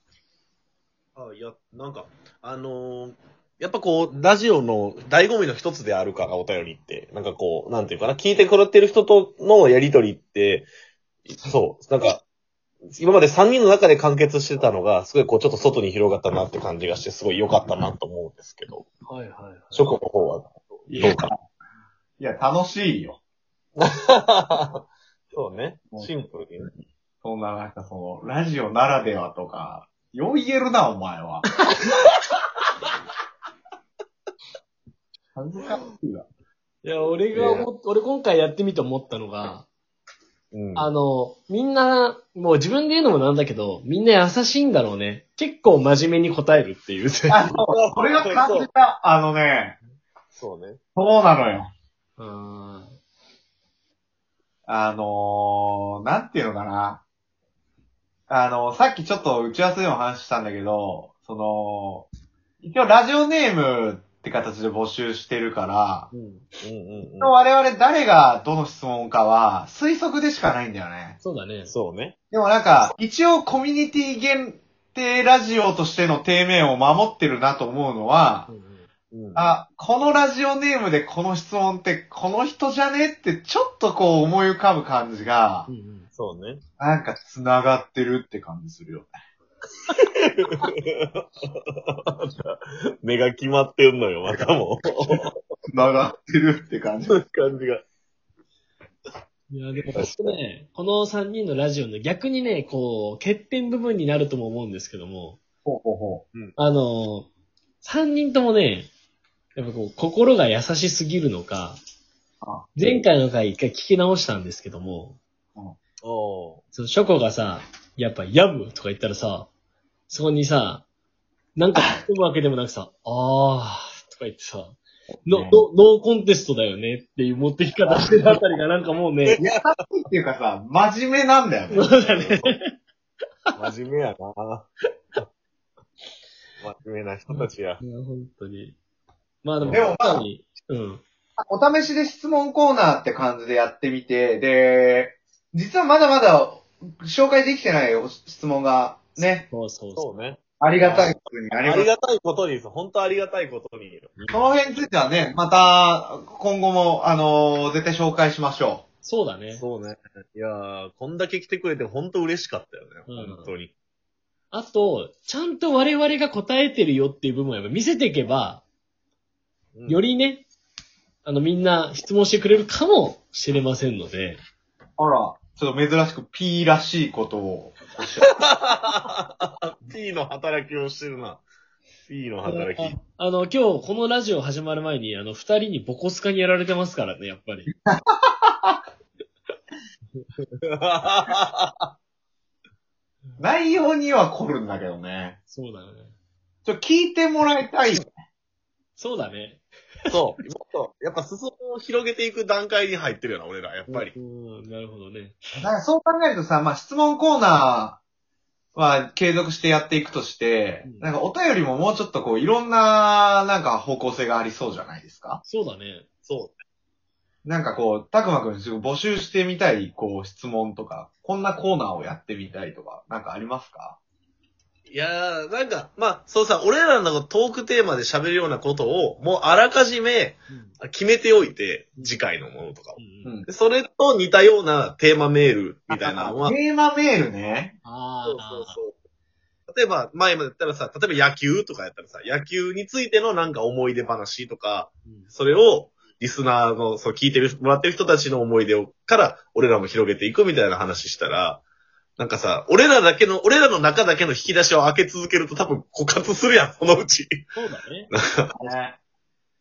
あいや、なんか、あのーやっぱこう、ラジオの醍醐味の一つであるから、お便りって。なんかこう、なんていうかな、聞いてくれてる人とのやりとりって、そう、なんか、今まで3人の中で完結してたのが、すごいこう、ちょっと外に広がったなって感じがして、すごい良かったなと思うんですけど、はいはいはい。ショコの方はどうかいや、楽しいよ。な。そうね、シンプルにね。そんな、なんかその、ラジオならではとか、よう言えるな、お前は。恥ずかしいわ。いや、俺が思っ、俺今回やってみて思ったのが、うん。あの、みんな、もう自分で言うのもなんだけど、みんな優しいんだろうね。結構真面目に答えるっていう。あ、そう、それが感じた。あのね、そうね。そうなのよ。 うん。あのー、なんていうのかな。あのさっきちょっと打ち合わせでも話したんだけど、その、一応ラジオネームって形で募集してるから、うん。うんうんう我々誰がどの質問かは推測でしかないんだよね。そうだねん。。そうね。でもなんか、一応コミュニティ限定ラジオとしての底面を守ってるなと思うのはう、んうんうん、あ、このラジオネームでこの質問ってこの人じゃねってちょっとこう思い浮かぶ感じがう、んうんそうね。なんか繋がってるって感じするよね。目が決まってんのよ、またもう。繋がってるって感 じ。感じが。いや、でも本当ね、この3人のラジオの逆にね、こう、欠点部分になるとも思うんですけども、ほうほうほあの、3人ともね、やっぱこう、心が優しすぎるのかあ、前回の回一回聞き直したんですけども、おー。その、ショコがさ、やっぱ、やむとか言ったらさ、そこにさ、なんか含むわけでもなくさ、あーとか言ってさ、の、の、ノーコンテストだよねっていう持ってき方してるあたりがなんかもうね、う。っていうかさ、真面目なんだよね。そうだね。真面目やな。真面目な人たちや。いや、本当に。まあでも、でもまあ本当にうん。お試しで質問コーナーって感じでやってみて、で、実はまだまだ紹介できてないお質問がね、そうそうそそうね。ありがたいことにあありますりがたいことに、本当ありがたいことに。その辺についてはね、また、今後も、あのー絶対紹介しましょう。そうだね。そうね。いやー、こんだけ来てくれて本当嬉しかったよね。うん本当に。あと、ちゃんと我々が答えてるよっていう部分をやっぱ見せていけば、うんよりね、あの、みんな質問してくれるかもしれませんので、う。あら。ちょっと珍しく P らしいことを。 P の働きをしてるな。P のあ働き。あの、今日このラジオ始まる前に、あの、二人にボコスカにやられてますからね、やっぱ り。内容には凝るんだけどね。そうだよね。ちょ、聞いてもらいたい。そうだね。そう。もっと、やっぱ裾を広げていく段階に入ってるよな、俺ら、やっぱり。うん、なるほどね。だからそう考えるとさ、まあ、質問コーナーは継続してやっていくとして、うんなんかお便りももうちょっとこう、いろんな、なんか方向性がありそうじゃないですか。そうだね。そなんかこう、たくまくん募集してみたい、こう、質問とか、こんなコーナーをやってみたいとか、なんかありますかう。いやー、なんか、まあ、そうさ、俺らのトークテーマで喋るようなことを、もうあらかじめ決めておいて、次回のものとかを。うん。うんでそれと似たようなテーマメールみたいなのは、テーマメールね。あそうそうあ、そう。例えば、前まで言ったらさ、例えば野球とかやったらさ、野球についてのなんか思い出話とか、うんそれを、リスナーの、そう、聞いてる、もらってる人たちの思い出を、から、俺らも広げていくみたいな話したら、なんかさ、俺らだけの、俺らの中だけの引き出しを開け続けると多分枯渇するやん、そのうち。そうだ ね。ね